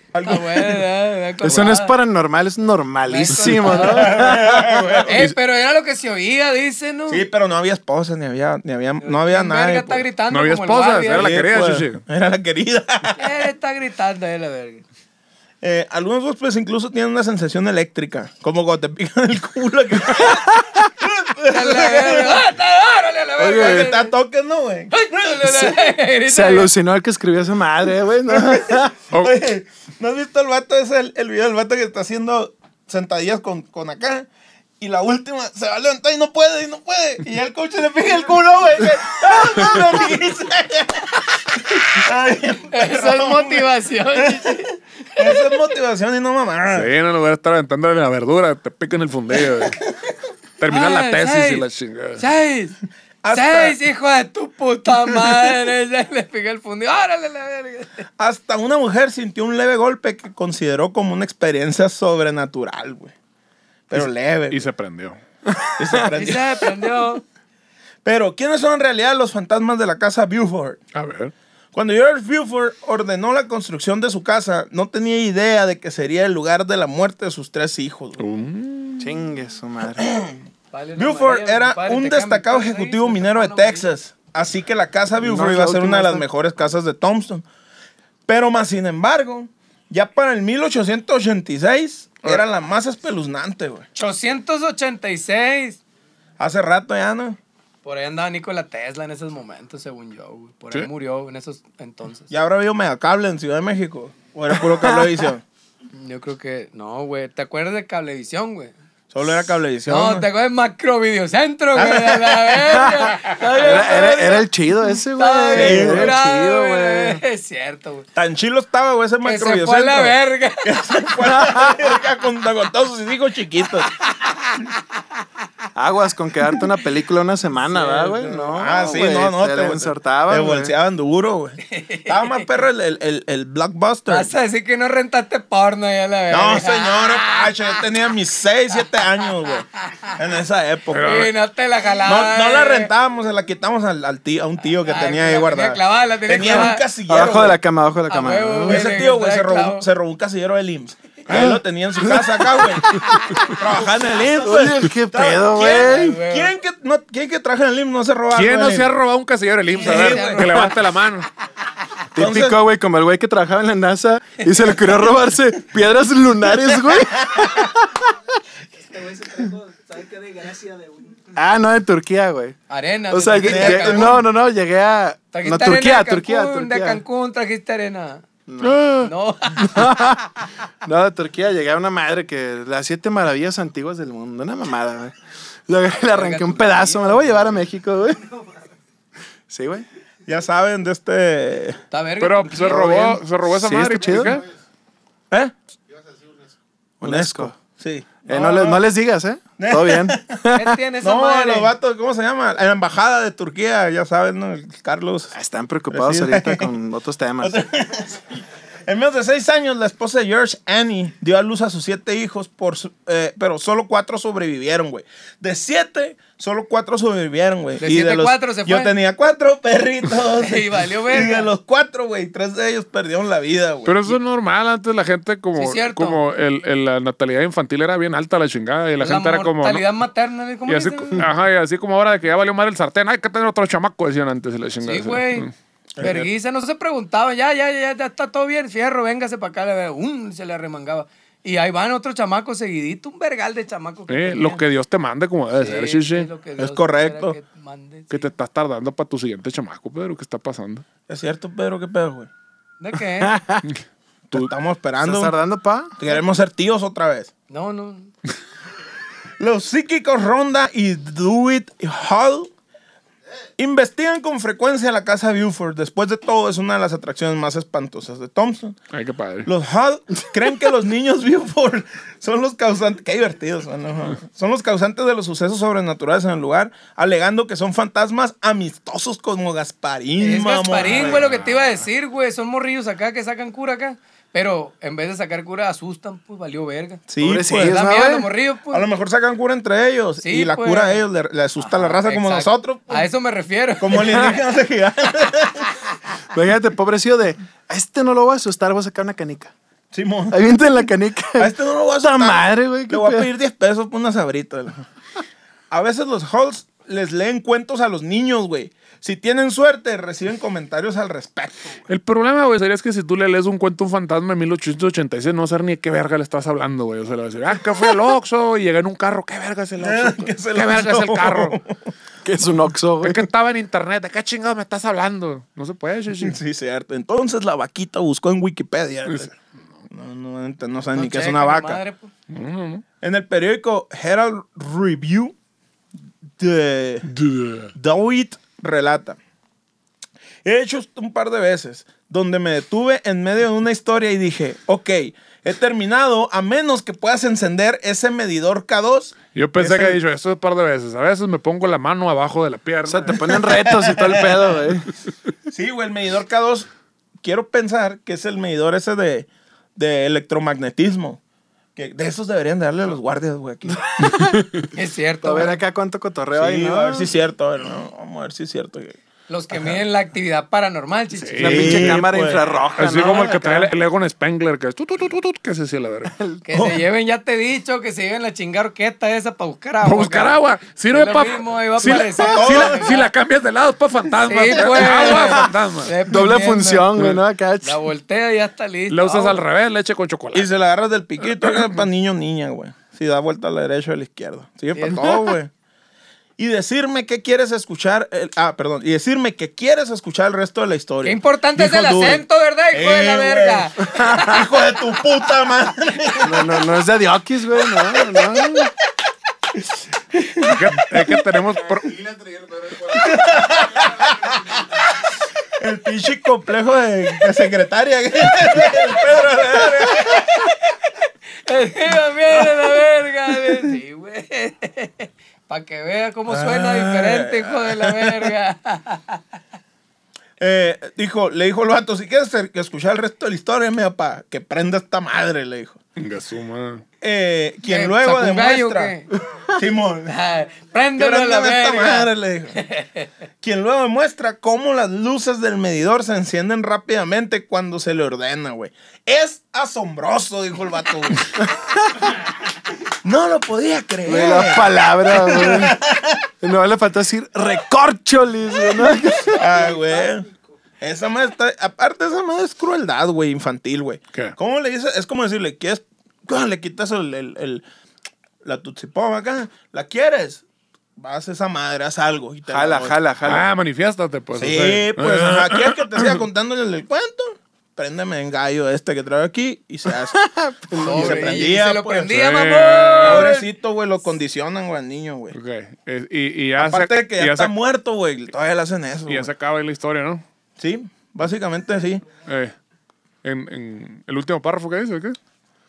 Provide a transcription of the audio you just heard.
Ah, güey, da- da Eso no es colgada. paranormal, es normalísimo, ¿no? Eh, pero era lo que se oía, dicen, ¿no? Sí, pero no había esposa, ni había, ni había, no había Verga, nadie. está pues. gritando. No había como el esposas, Barbie, era la eh. Sí, querida, pues, Shishi. Era la querida. Él está gritando, eh, la verga. Eh, algunos huéspedes incluso tienen una sensación eléctrica, como cuando te pican el culo. Que... A la verga. ¡Órale, a la verga! Oye, te toques, ¿no, güey? Grita, Se alucinó al que escribió esa madre, güey. ¿no? Oh. Oye, ¿no has visto el vato? Es el, el video del vato que está haciendo sentadillas con, con acá. Y la última se va a levantar y no puede, y no puede. Y ya el coach le pica el culo, güey. ¡Ah, no me dice! Ay, Esa es perro, güey. motivación. Esa es motivación y no mamá. Sí, no, no voy a estar aventándole la verdura, te pican el fundillo. güey. Terminan la Ay, tesis y seis. la chingada. ¡Seis! Hasta- ¡Seis, hijo de tu puta madre! Ya le pegó el fundido. ¡Órale, la verga! Hasta una mujer sintió un leve golpe que consideró como una experiencia sobrenatural, güey. Pero leve. Y se prendió. Y se Y prendió. se prendió. Pero, ¿quiénes son en realidad los fantasmas de la casa Buford? A ver. Cuando George Buford ordenó la construcción de su casa, no tenía idea de que sería el lugar de la muerte de sus tres hijos. güey. Uh. Chingue su madre. Vale, no, Buford María, era compadre, un te cambio, destacado ¿estás ahí? ejecutivo Te minero de tocó, no, María. Texas, así que la casa Buford No, iba a la ser última una de las está- mejores casas de Thompson. Pero más sin embargo, ya para el 1886 Ah. era la más espeluznante, güey. 886. Hace rato ya, ¿no? Por ahí andaba Nikola Tesla en esos momentos, según yo. güey. Por ahí ¿Sí? murió en esos entonces. Ya habrá habido megacable en Ciudad de México. O era puro cablevisión. Yo creo que. No, güey. ¿Te acuerdas de Cablevisión, güey? Solo era cablevisión. No, güey. te acuerdas de Macro Videocentro, güey. a la verga. Está bien, Era, era- era el chido ese, güey. está bien Sí, güey. Era el curado, chido, güey. güey. Es cierto, güey. Tan chilo estaba, güey, ese Que macro se fue a la verga. Se fue a la verga con, con todos sus hijos chiquitos. Aguas con quedarte una película una semana, ¿verdad, güey? No, ah, sí, güey, no, no. Te, te ensartaban, Te güey. bolseaban duro, güey. Estaba más perro el, el, el, el blockbuster. Vas a decir que no rentaste porno ya la verga. Ah, No, señora, Pacho, yo tenía mis 6, 7 años, güey. En esa época. Y no te la jalaba. no, no la eh. rentábamos, se la quitamos al, al tío, a un tío que Ah, tenía la ahí tenía guardada. clavada, la tenía clavada. un casillero. Abajo de güey. la cama, abajo de la A cama. huevo, ¿no? güey. Ese tío, güey, se robó, Clavo. se robó un casillero del IMSS. Ahí lo tenía en su casa acá, güey. Trabajaba en el IMSS, güey. Oye, qué pedo, ¿Quién, güey. güey. quién que, no, quién que trabaja en el IMSS no se roba ¿Quién algo no del se ha IMSS? robado un casillero del IMSS? A Ah, Sí, ver, güey. que levante la mano. Típico, güey, como el güey que trabajaba en la NASA y se le ocurrió robarse piedras lunares, güey. Este güey se trajo, ¿sabes qué? De Grecia, de un... Ah, no, de Turquía, güey. Arena. O sea, te lle- trajiste de lle- Cancún. no, no, no, llegué a... Trajiste No, arena de Turquía, Cancún, Turquía, De Turquía. Cancún trajiste Ah, arena. No. No, de Turquía llegué a una madre que las siete maravillas antiguas del mundo, una mamada, güey. Le, le arranqué un pedazo, me lo voy a llevar a México, güey. Sí, güey. Ya saben de este. Está verga. Pero pues, Turquía. se robó, se robó esa Sí, madre. está chido. ¿qué? ¿Eh? UNESCO. Sí. Eh, no, les, no les digas, ¿eh? Todo bien. ¿Qué tiene esa No, madre? los vatos, ¿cómo se llama? La embajada de Turquía, ya saben, ¿no? El Carlos. Ah, Están preocupados Sí. ahorita con otros temas. En menos de seis años, la esposa de George, Annie, dio a luz a sus siete hijos, por su- eh, pero solo cuatro sobrevivieron, güey. De siete, solo cuatro sobrevivieron, güey. De Y siete, los- cuatro se Yo fue. tenía cuatro perritos. Y valió Y verga. de los cuatro, güey, tres de ellos perdieron la vida, güey. Pero eso es normal. Antes la gente, Sí, como, cierto. como el, el- la natalidad infantil era bien alta, la chingada. Y la, gente era como. ¿no? mortalidad materna, ¿cómo Y así, dicen? ajá, y así como ahora de que ya valió madre el sartén, hay que tener otro chamaco, decían antes. y La chingada, Sí, así. güey. Mm. Verguiza, no se preguntaban, ya, ya, ya, ya está todo bien, fierro, véngase para acá, um, le ve, un, se le arremangaba. Y ahí van otros chamacos seguidito, un vergal de chamacos. Eh, tenían. lo que Dios te mande, como debe ser, sí, sí. lo que Es Dios correcto. quiera que mande, Que sí. te estás tardando para tu siguiente chamaco, Pedro. ¿Qué está pasando? Es cierto, Pedro, qué pedo, güey. ¿De qué? Te estamos ¿Estás esperando. tardando, pa? Queremos ser tíos otra vez. No, no. Los psíquicos Ronda y Do It Hall investigan con frecuencia la casa Buford. Después de todo, es una de las atracciones más espantosas de Thompson. Ay, qué padre. Los Hall creen que los niños Buford son los causantes. Qué divertidos son los Hall. Son los causantes de los sucesos sobrenaturales en el lugar, alegando que son fantasmas amistosos como Gasparín. Es mamón. Gasparín, güey, lo que te iba a decir, güey. Son morrillos acá que sacan cura acá. Pero en vez de sacar cura, asustan, pues valió verga. Sí, pues. Pobrecillos, Da ¿no, miedo a güey? los morrillos, pues. A lo mejor sacan cura entre ellos Sí, y la pues. cura a ellos le, le asusta a la raza como Exacto. nosotros. pues. A eso me refiero. Como alienígenas de gigante. Imagínate, pobrecillo de, a este no lo voy a asustar, voy a sacar una canica. Simón. Avienten la canica. A este no lo voy a Puta asustar. madre, güey. qué Le voy a pedo. pedir 10 pesos por una sabrita. A veces los halls les leen cuentos a los niños, güey. Si tienen suerte, reciben comentarios al respecto. güey. El problema, güey, sería es que si tú le lees un cuento a un fantasma en 1886, no vas a saber ni de qué verga le estás hablando, güey. O sea, le vas a decir, ah, que fue el Oxxo y llegué en un carro. ¿Qué verga es el Oxxo? ¿Qué es el verga Oxxo? es el carro? Que es un oxo, Es güey. que estaba en internet. ¿De qué chingado me estás hablando? No se puede, Shishi. Sí, cierto. Entonces la vaquita buscó en Wikipedia. No, no, no, no saben ni qué es checa una la vaca. madre, pues. En el periódico Herald Review de Dewitt relata. He hecho esto un par de veces, donde me detuve en medio de una historia y dije, ok, he terminado a menos que puedas encender ese medidor K2. Yo pensé Ese- que he dicho eso un par de veces. A veces me pongo la mano abajo de la pierna. O sea, te ponen retos y todo el pedo, güey. Pues, Sí, güey, el medidor K2, quiero pensar que es el medidor ese de, de electromagnetismo. Que de esos deberían darle a los guardias, güey, aquí. Es A cierto. ver güey. acá cuánto cotorreo hay, Sí, ¿no? a ver si es cierto, a ver, no, vamos a ver si es cierto. güey. Los que miden la actividad paranormal, chichi. Una pinche Sí, cámara pues. infrarroja, Así ¿no? como el que Acá. trae el Egon Spengler, que es tu, tu, tu, tu, tu, que se hacía la verga. Que se lleven, ya te he dicho, que se lleven la chingar orquesta esa para buscar agua. Para buscar agua. Sirve Es lo para. mismo, ahí va a Si, la, aparecer. si la- si la cambias de lado es para fantasmas. Sí, güey. pues. Agua, fantasma. Doble función, güey, ¿no? Acá. La voltea y ya está lista. La usas al Vamos. revés, leche con Y chocolate. se la agarras del piquito, para niño niña, güey. Si da vuelta a la derecha o a la izquierda. Sigue para Sí. todo, güey. Y decirme qué quieres escuchar. el- ah, perdón. Y decirme que quieres escuchar el resto de la historia. Qué importante es Dijo el Dewey. acento, ¿verdad, hijo de la Eh, güey. verga? hijo de tu puta madre. No, no, no es de Diokis, güey, no, no. Es que, es que tenemos. pro- El pinche complejo de, de secretaria. El Pedro, la verga. Digo, mira la verga. güey. Sí, güey. Para que vea cómo suena Ay. diferente, hijo de la verga. Eh, dijo, le dijo el vato, si quieres escuchar el resto de la historia, mira, pa, que prenda esta madre, le dijo. Venga, suma. Eh, quien ¿Qué? luego ¿Sacó un gallo demuestra. o Simón. Ah, Préndelo a la Préndeme esta madre, verga. le dijo. Quien luego demuestra cómo las luces del medidor se encienden rápidamente cuando se le ordena, güey. Es asombroso, dijo el vato. güey. no lo podía creer. Güey, la palabra, güey. No le faltó decir recorcholis, güey, ¿no? Ah, güey. Esa madre está. Aparte, esa madre es crueldad, güey, infantil, güey. ¿Qué? ¿Cómo le dices? Es como decirle, ¿quieres? Ah, Le quitas el. el- el- la tutsipoma acá. ¿La quieres? Vas a esa madre, haz algo. Y te la Jala, doy. jala, jala. Ah, manifiéstate, pues. o Sí, sea. pues ajá, ¿quieres que te siga contando el del cuento? Préndeme en gallo este que traigo aquí y se hace. y se Pobre, prendía, y se lo pues. prendía, Sí. mamón. Pobrecito, güey, lo condicionan, güey, al niño, güey. Ok. Es- Y, y ya Aparte se, de que y ya, ya está se- muerto, güey, todavía le hacen eso. y ya güey. se acaba ahí la historia, ¿no? Sí, básicamente sí. Eh, en, en el último párrafo que dice, ¿o ¿qué?